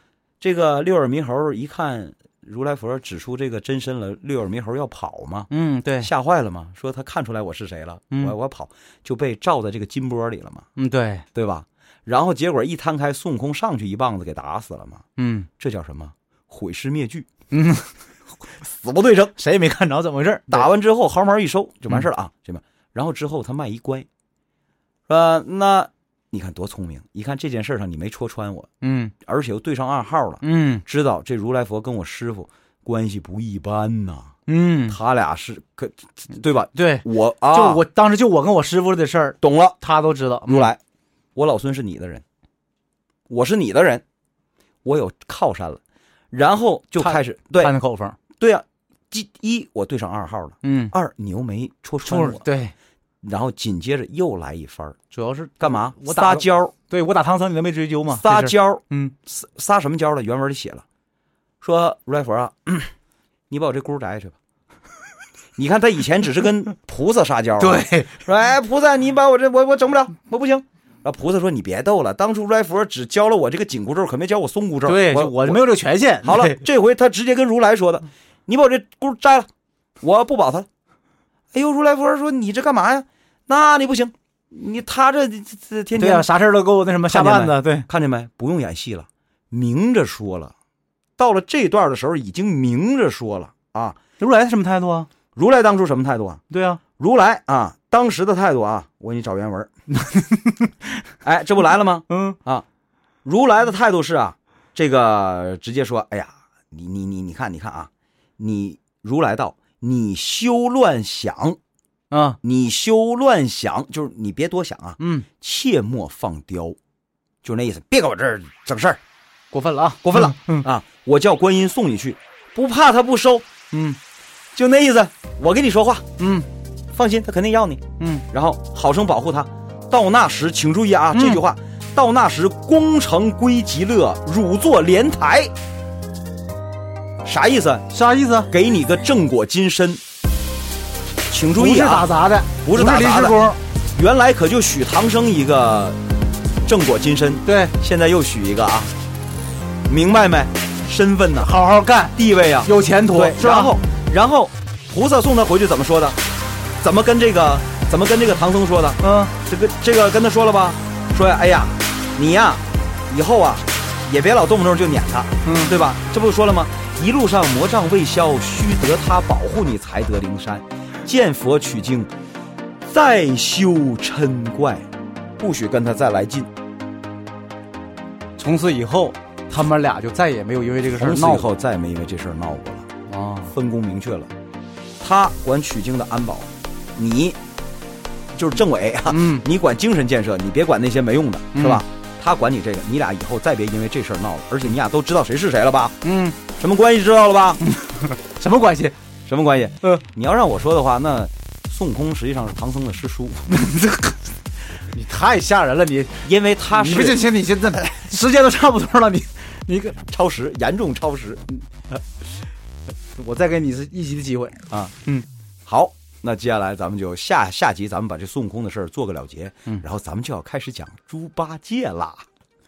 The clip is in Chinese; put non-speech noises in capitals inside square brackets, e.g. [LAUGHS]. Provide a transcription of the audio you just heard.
这个六耳猕猴一看如来佛指出这个真身了，六耳猕猴要跑嘛，嗯，对，吓坏了嘛，说他看出来我是谁了，嗯、我我跑就被罩在这个金钵里了嘛，嗯，对，对吧？然后结果一摊开，孙悟空上去一棒子给打死了嘛。嗯，这叫什么？毁尸灭迹。嗯，死不对证，谁也没看着怎么回事。打完之后毫毛一收就完事了啊，嗯兄弟们。然后之后他卖一乖，说那你看多聪明，一看这件事上你没戳穿我，嗯，而且又对上暗号了，嗯，知道这如来佛跟我师傅关系不一般呐。嗯，他俩是可对吧？对，我啊，就我当时就我跟我师傅的事儿，懂了，他都知道。嗯如来。我老孙是你的人，我是你的人，我有靠山了，然后就开始对探口风，对啊，一一我对上二号了，嗯，二你又没戳穿我，对，然后紧接着又来一番主要是干嘛？我撒娇，对我打唐僧你都没追究吗？撒娇，嗯，撒撒什么娇了？原文里写了，说如来佛啊，嗯、你把我这姑摘去吧。 [LAUGHS] 你看他以前只是跟菩萨撒娇、啊，对，说哎菩萨，你把我这我我整不了，我不行。然后菩萨说：“你别逗了，当初如来佛只教了我这个紧箍咒，可没教我松箍咒。对，我我没有这个权限。好了，这回他直接跟如来说的：‘你把我这箍摘了，我不保他了。’哎呦，如来佛说：‘你这干嘛呀？’那你不行，你他这这天天、啊、啥事儿都给我那什么下绊子。对，看见没？不用演戏了，明着说了。到了这段的时候，已经明着说了啊。如来什么态度啊？如来当初什么态度啊？对啊，如来啊。”当时的态度啊，我给你找原文。 [LAUGHS] 哎，这不来了吗？嗯啊，如来的态度是啊，这个直接说，哎呀，你你你你看你看啊，你如来道，你休乱想啊，你休乱想，就是你别多想啊，嗯，切莫放刁，就是那意思，别搁我这儿整事儿，过分了啊，过分了，嗯、嗯、啊，我叫观音送你去，不怕他不收，嗯，就那意思，我跟你说话，嗯。放心，他肯定要你。嗯，然后好生保护他。到那时，请注意啊，这句话：嗯、到那时，功成归极乐，汝作莲台。啥意思？啥意思？给你个正果金身。请注意啊，不是打杂的，不是打临时工。原来可就许唐僧一个正果金身，对，现在又许一个啊，明白没？身份呐、啊，好好干，地位啊，有前途。对，然后，然后，菩萨送他回去怎么说的？怎么跟这个，怎么跟这个唐僧说的？嗯，这个这个跟他说了吧，说哎呀，你呀，以后啊，也别老动不动就撵他，嗯对吧？这不说了吗？一路上魔障未消，须得他保护你，才得灵山。见佛取经，再修嗔怪，不许跟他再来劲。从此以后，他们俩就再也没有因为这个事儿从此闹以后再也没因为这事儿闹过了。过啊。分工明确了，他管取经的安保，你就是政委啊，嗯你管精神建设，你别管那些没用的，嗯是吧？他管你这个，你俩以后再别因为这事儿闹了。而且你俩都知道谁是谁了吧？嗯，什么关系知道了吧？ [LAUGHS] 什么关系？什么关系？嗯，你要让我说的话，那孙悟空实际上是唐僧的师 [LAUGHS] 叔，你太吓人了，你因为他你不是信？请你现在时间都差不多了，你你个超时，严重超时。我再给你是一集的机会。啊好，那接下来咱们就下下集，咱们把这孙悟空的事儿做个了结，嗯然后咱们就要开始讲猪八戒啦。